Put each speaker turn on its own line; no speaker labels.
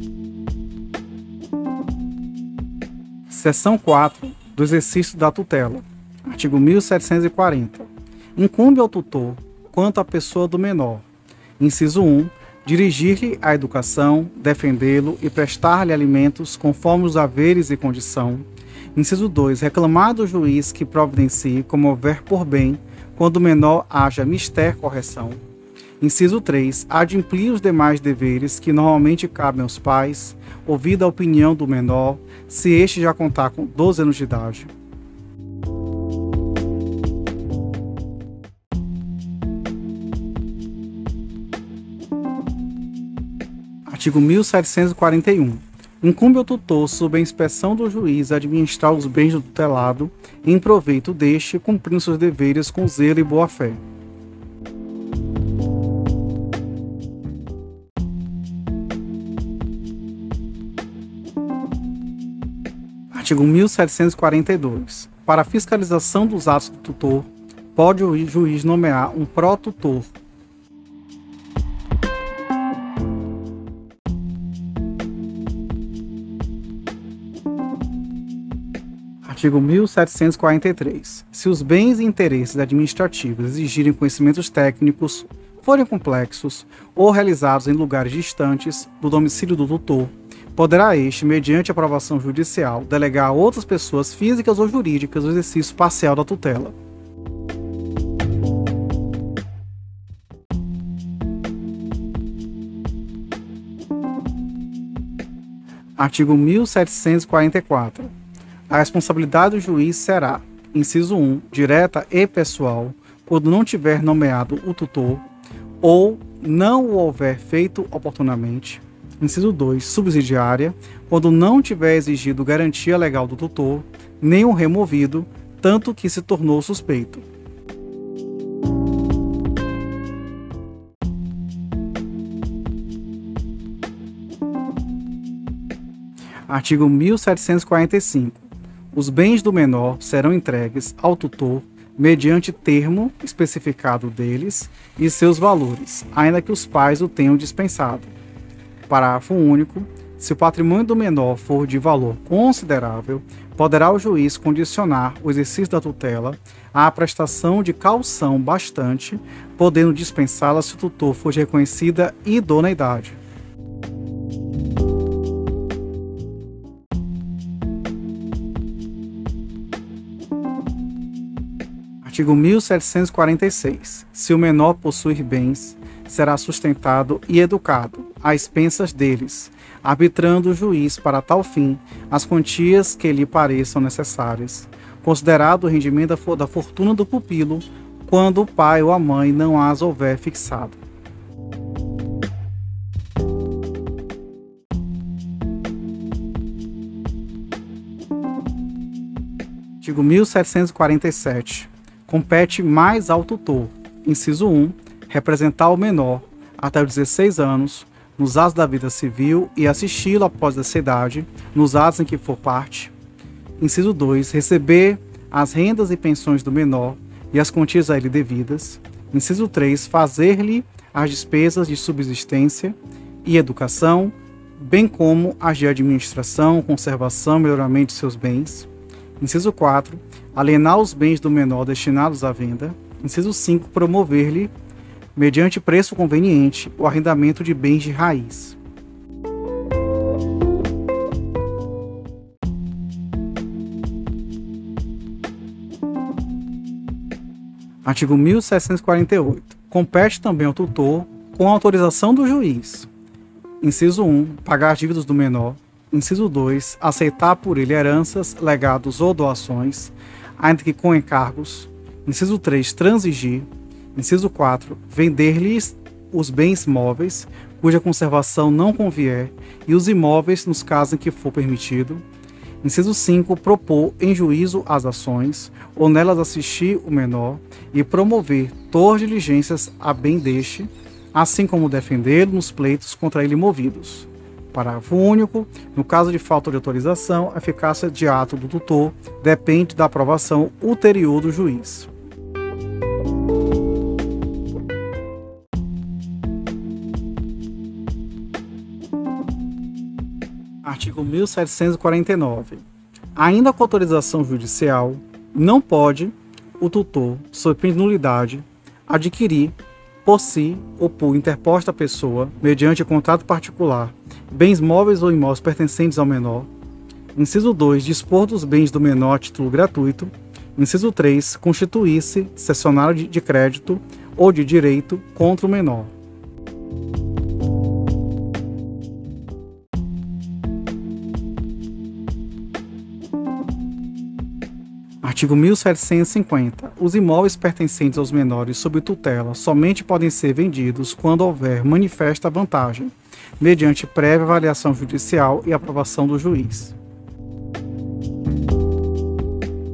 Seção 4 do exercício da tutela. Artigo 1740. Incumbe ao tutor, quanto à pessoa do menor. Inciso 1 dirigir-lhe a educação, defendê-lo e prestar-lhe alimentos conforme os haveres e condição. Inciso 2. Reclamar do juiz que providencie como houver por bem, quando o menor haja mister correção. Inciso 3. Adimplir os demais deveres que normalmente cabem aos pais, ouvida a opinião do menor, se este já contar com 12 anos de idade. Artigo 1741. Incumbe ao tutor, sob a inspeção do juiz, administrar os bens do tutelado em proveito deste, cumprindo seus deveres com zelo e boa-fé. Artigo 1742. Para a fiscalização dos atos do tutor, pode o juiz nomear um pró-tutor Artigo 1743. Se os bens e interesses administrativos exigirem conhecimentos técnicos, forem complexos ou realizados em lugares distantes do domicílio do tutor, poderá este, mediante aprovação judicial, delegar a outras pessoas físicas ou jurídicas o exercício parcial da tutela. Artigo 1744 a responsabilidade do juiz será, inciso 1, direta e pessoal, quando não tiver nomeado o tutor ou não o houver feito oportunamente. Inciso 2, subsidiária, quando não tiver exigido garantia legal do tutor, nem o removido, tanto que se tornou suspeito. Artigo 1745 os bens do menor serão entregues ao tutor mediante termo especificado deles e seus valores, ainda que os pais o tenham dispensado. Parágrafo único. Se o patrimônio do menor for de valor considerável, poderá o juiz condicionar o exercício da tutela à prestação de calção bastante, podendo dispensá-la se o tutor for de reconhecida idoneidade. Artigo 1746. Se o menor possuir bens, será sustentado e educado, às expensas deles, arbitrando o juiz para tal fim as quantias que lhe pareçam necessárias, considerado o rendimento da fortuna do pupilo, quando o pai ou a mãe não as houver fixado. Artigo 1747. Compete mais ao tutor, inciso 1, representar o menor até os 16 anos nos atos da vida civil e assisti-lo após essa idade nos atos em que for parte. Inciso 2, receber as rendas e pensões do menor e as quantias a ele devidas. Inciso 3, fazer-lhe as despesas de subsistência e educação, bem como as de administração, conservação melhoramento de seus bens. Inciso 4. Alienar os bens do menor destinados à venda. Inciso 5. Promover-lhe, mediante preço conveniente, o arrendamento de bens de raiz. Artigo 1748. Compete também ao tutor, com autorização do juiz. Inciso 1. Pagar dívidas do menor, Inciso 2. Aceitar por ele heranças, legados ou doações, ainda que com encargos. Inciso 3. Transigir. Inciso 4. Vender-lhes os bens móveis, cuja conservação não convier, e os imóveis, nos casos em que for permitido. Inciso 5. Propor em juízo as ações, ou nelas assistir o menor, e promover todas diligências a bem deste, assim como defendê-lo nos pleitos contra ele movidos. Parágrafo único. No caso de falta de autorização, a eficácia de ato do tutor depende da aprovação ulterior do juiz. Artigo 1749. Ainda com autorização judicial, não pode o tutor, sob pena de nulidade, adquirir por si ou por interposta pessoa, mediante contrato particular, bens móveis ou imóveis pertencentes ao menor. Inciso 2. Dispor dos bens do menor a título gratuito. Inciso 3. Constituir-se cessionário de crédito ou de direito contra o menor. Artigo 1750. Os imóveis pertencentes aos menores sob tutela somente podem ser vendidos quando houver manifesta vantagem mediante prévia avaliação judicial e aprovação do juiz.